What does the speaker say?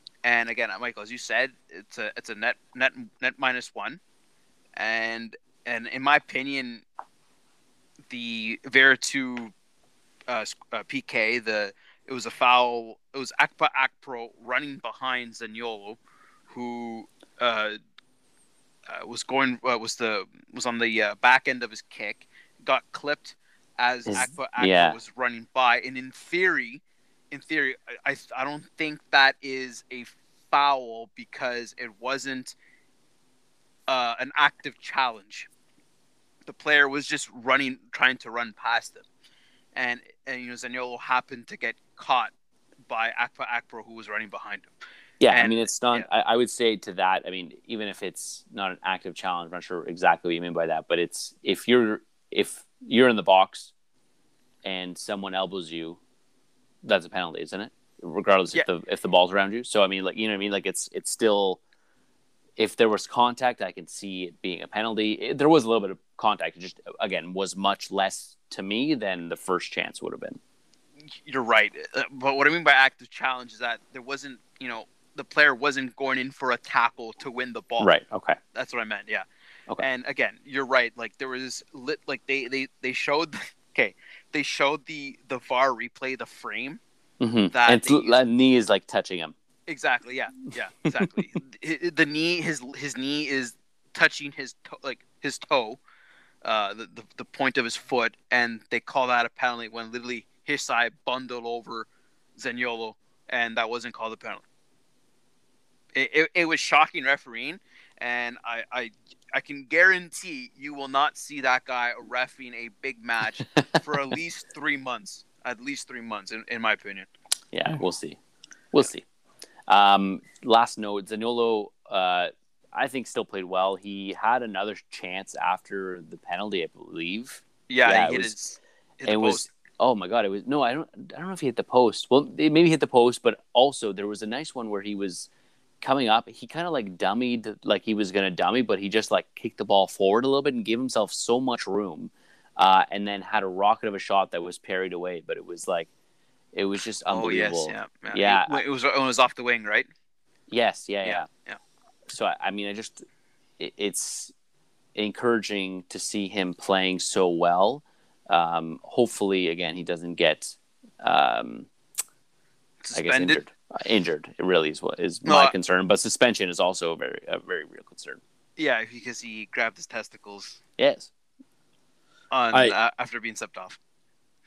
And again, Michael, as you said, it's a, it's a net, net, net minus one, and and in my opinion, the Veretout uh, uh, PK, the it was a foul. It was Akpa Akpro running behind Zaniolo, who uh, uh, was going uh, was the was on the uh, back end of his kick, got clipped as Is, Akpa, Akpro yeah. was running by, and in theory, in theory, I I don't think that is a foul because it wasn't uh, an active challenge. The player was just running, trying to run past him, and and you know Zaniolo happened to get caught by Akpa Akpro, who was running behind him. Yeah, and, I mean, it's not. Yeah. I, I, would say to that. I mean, even if it's not an active challenge, I'm not sure exactly what you mean by that. But it's if you're if you're in the box and someone elbows you, that's a penalty, isn't it? Regardless yeah. if the if the ball's around you. So I mean, like you know what I mean. Like it's it's still. If there was contact, I can see it being a penalty. It, there was a little bit of contact. It just again was much less to me than the first chance would have been. You're right, uh, but what I mean by active challenge is that there wasn't, you know, the player wasn't going in for a tackle to win the ball. Right. Okay. That's what I meant. Yeah. Okay. And again, you're right. Like there was lit. Like they they they showed. Okay, they showed the the VAR replay the frame. Mm-hmm. That, and that knee is like touching him. Exactly. Yeah. Yeah. Exactly. The knee, his his knee is touching his toe, like his toe, uh, the, the the point of his foot, and they call that a penalty when literally his side bundled over Zaniolo, and that wasn't called a penalty. It, it, it was shocking refereeing, and I, I I can guarantee you will not see that guy refing a big match for at least three months. At least three months, in, in my opinion. Yeah, we'll see. We'll see. Um, last note, Zaniolo, uh, I think still played well. He had another chance after the penalty, I believe. Yeah, Yeah, he it hit was- his. it was oh my god, it was no, I don't I don't know if he hit the post. Well, it maybe hit the post, but also there was a nice one where he was coming up. He kind of like dummied like he was gonna dummy, but he just like kicked the ball forward a little bit and gave himself so much room. Uh, and then had a rocket of a shot that was parried away, but it was like it was just Oh yes, unbelievable. yeah, yeah. Yeah. It, it was it was off the wing, right? Yes, yeah, yeah. Yeah, yeah. So I, I mean, I just it, it's encouraging to see him playing so well. Um, hopefully, again, he doesn't get um, I guess injured. Uh, injured, it really is what is No, my I- concern. But suspension is also a very a very real concern. Yeah, because he grabbed his testicles Yes. on I- uh, after being stepped off.